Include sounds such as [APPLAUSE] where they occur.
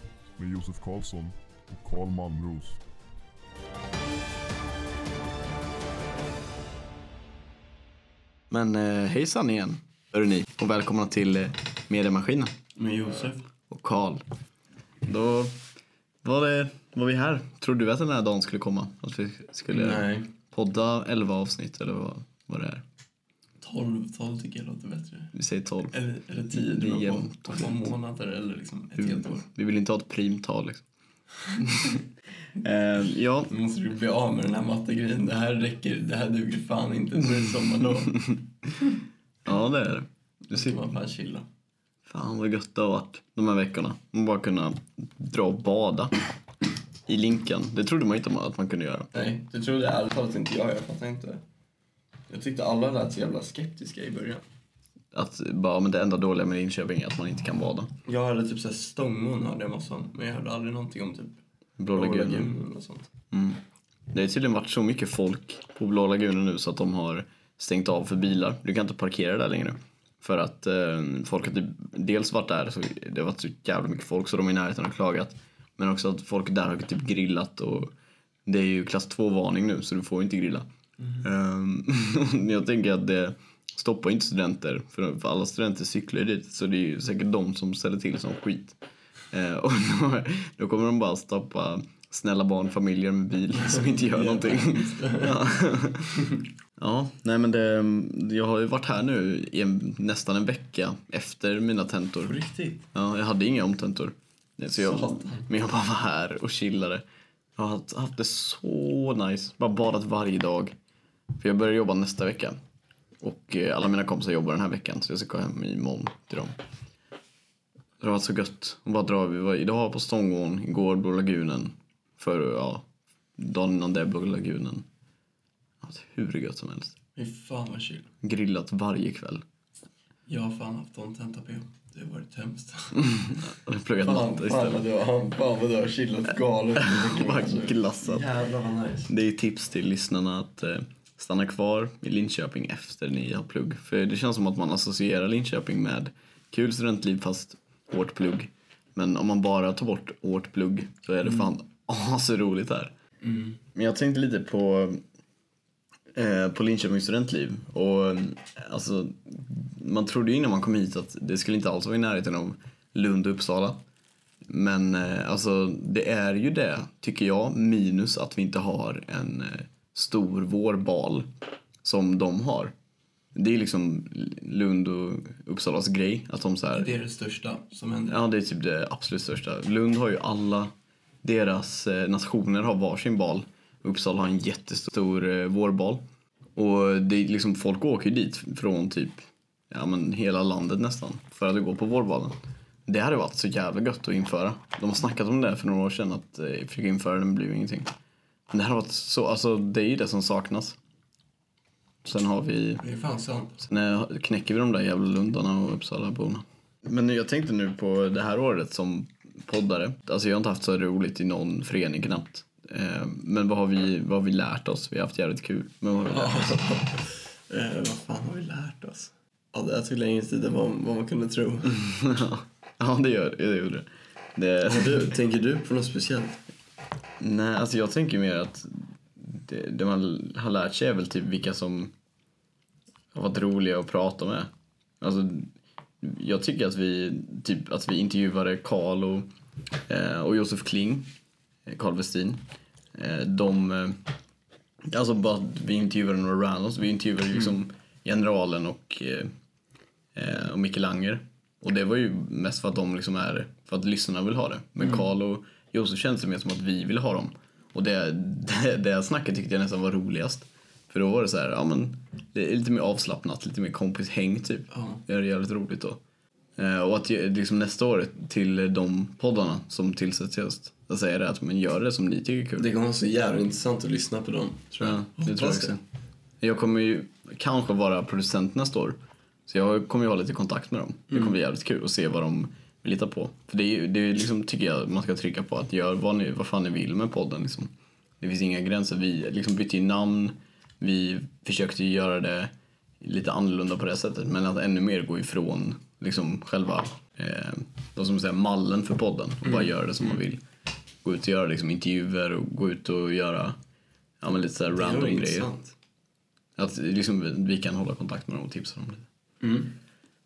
med Josef Karlsson och Karl Malmros. Men eh, hejsan igen, hörru ni. Och välkomna till eh, Mediamaskinen Med Josef. och Karl. Då var, det, var vi här. Trodde du att den här dagen skulle komma? Att vi skulle Nej. podda 11 avsnitt eller vad, vad det är? 12, 12 tycker jag låter bättre. Vi säger 12. Eller, eller 10, det Nio, beror på. tolv. Två månader eller liksom ett helt år. Vi vill inte ha ett primtal [LAUGHS] liksom. eh, ja, Nu måste du bli av med den här mattegrejen. Det här räcker, det här duger fan inte. Nu är det sommarlov. Mm. ja det är det. Du ska man fan chilla. Fan vad gött det har varit de här veckorna. Man bara kunna dra och bada i Linkan. Det trodde man inte att man kunde göra. Nej, det trodde jag ärligt talat inte jag. Jag fattar inte. Jag tyckte alla lät så jävla skeptiska i början. Att bara, men det enda dåliga med Linköping är att man inte kan bada. Jag hörde typ såhär Stångån hörde jag massa om. Men jag hörde aldrig någonting om typ Blå Blå lagunen. Lagunen och sånt. Det har tydligen varit så mycket folk på Blå lagunen nu så att de har stängt av för bilar. Du kan inte parkera där längre. För att eh, folk har typ dels varit där, så det har varit så jävla mycket folk så de är i närheten har klagat. Men också att folk där har typ grillat och det är ju klass 2-varning nu så du får ju inte grilla. Eh, [LAUGHS] jag tänker att det stoppar ju inte studenter för, för alla studenter cyklar ju dit så det är ju säkert de som ställer till som skit. Eh, och då, då kommer de bara stoppa snälla barnfamiljer med bil [LAUGHS] som inte gör någonting. ja. [LAUGHS] ja, nej men det, jag har ju varit här nu i en, nästan en vecka efter mina På tentor. riktigt? Ja, jag hade inga omtentor. Nej, Så jag, Satan. men jag bara var här och chillade. Jag har haft, haft det så nice. Bara badat varje dag. För jag börjar jobba nästa vecka. Och eh, alla mina kompisar jobbar den här veckan så jag ska gå hem imorgon till dem. Det har varit så gött. Och bara dra. Vi var idag på Stångån, igår Blå lagunen. För, ja, dagen innan det Blå lagunen. Alltså, hur gött som helst. Fy fan vad chill. Grillat varje [LAUGHS] kväll. Jag har fan haft en tenta på. Det har varit hemskt. Och pluggat Fan, matte fan, vad istället. du har, fan vad du har chillat galet. [LAUGHS] Bara glassat. Jävlar vad nice. Det är tips till lyssnarna att eh, stanna kvar i Linköping efter ni har plugg. För det känns som att man associerar Linköping med kul studentliv fast hårt plugg. Men om man bara tar bort hårt plugg så är det fan [LAUGHS] asroligt här. Men jag tänkte lite på, eh, på Linköpings studentliv. Och eh, alltså, man trodde ju innan man kom hit att det skulle inte alls vara i närheten av Lund och Uppsala. Men eh, alltså, det är ju det, tycker jag, minus att vi inte har en eh, stor vårbal som de har. Det är liksom Lund och Uppsalas grej. Att de så här, Det är det största som händer. Ja, det är typ det absolut största. Lund har ju alla, deras eh, nationer har varsin bal. Uppsala har en jättestor eh, vårbal. Och det är liksom, folk åker ju dit från typ, ja men hela landet nästan, för att gå på vårbalen. Det hade varit så jävla gött att införa. De har snackat om det för några år sedan, att eh, försöka införa det, men det blev ingenting. Men det hade varit så, alltså det är ju det som saknas. Sen har vi Det är fan sant. när knäcker vi de där jävla lundarna och Uppsalaborna. Men nu- jag tänkte nu på det här året som poddare. Alltså jag har inte haft så roligt i någon förening knappt. Eh, Men vad har, vi, vad har vi lärt oss? Vi har haft jävligt kul. Men vad har vi lärt oss? Eh, vad fan har vi lärt oss? Ja, det här tog längre tid än vad, vad man kunde tro. [LAUGHS] ja, det gör det. Gjorde. det. Har du, tänker du på något speciellt? Nej, alltså jag tänker mer att det, det man har lärt sig är väl typ vilka som har varit roliga att prata med. Alltså, jag tycker att vi, typ, att vi intervjuade Karl och, eh, och Josef Kling, eh, Karl Westin. Eh, de, eh, alltså bara att vi intervjuade några randoms. Vi intervjuade liksom generalen och, eh, eh, och Micke Langer. Och det var ju mest för att de liksom är, för att lyssnarna vill ha det. Men Karl och Josef kändes det mer som att vi ville ha dem. Och det, [LAUGHS] det, det snacket tyckte jag nästan var roligast. För då var det så här, ja men det är lite mer avslappnat, lite mer kompishäng typ. Ja. Det är jävligt roligt då. Eh, Och att ju- liksom nästa år till de poddarna som tillsätts i höst. Jag säger det att men gör det som ni tycker är kul. Det kommer vara så jävligt intressant att lyssna på dem, tror jag. ja, det tror jag Hoppas också. Jag kommer ju kanske vara producent nästa år. Så jag kommer ju ha lite kontakt med dem. Det Mm. kommer bli jävligt kul att se vad de vill hitta på. För det är ju det är liksom, tycker jag man ska trycka på att gör vad, ni, vad fan ni vill med podden liksom. Det finns inga gränser. Vi liksom bytte ju namn. Vi försökte ju göra det lite annorlunda på det sättet. Men att ännu mer gå ifrån liksom själva eh, vad ska man säga, mallen för podden och Mm. bara göra det som man vill. Gå ut och göra liksom, intervjuer och gå ut och göra ja, men lite så här Det är random grejer. intressant. Att liksom, vi kan hålla kontakt med dem och tipsa dem lite.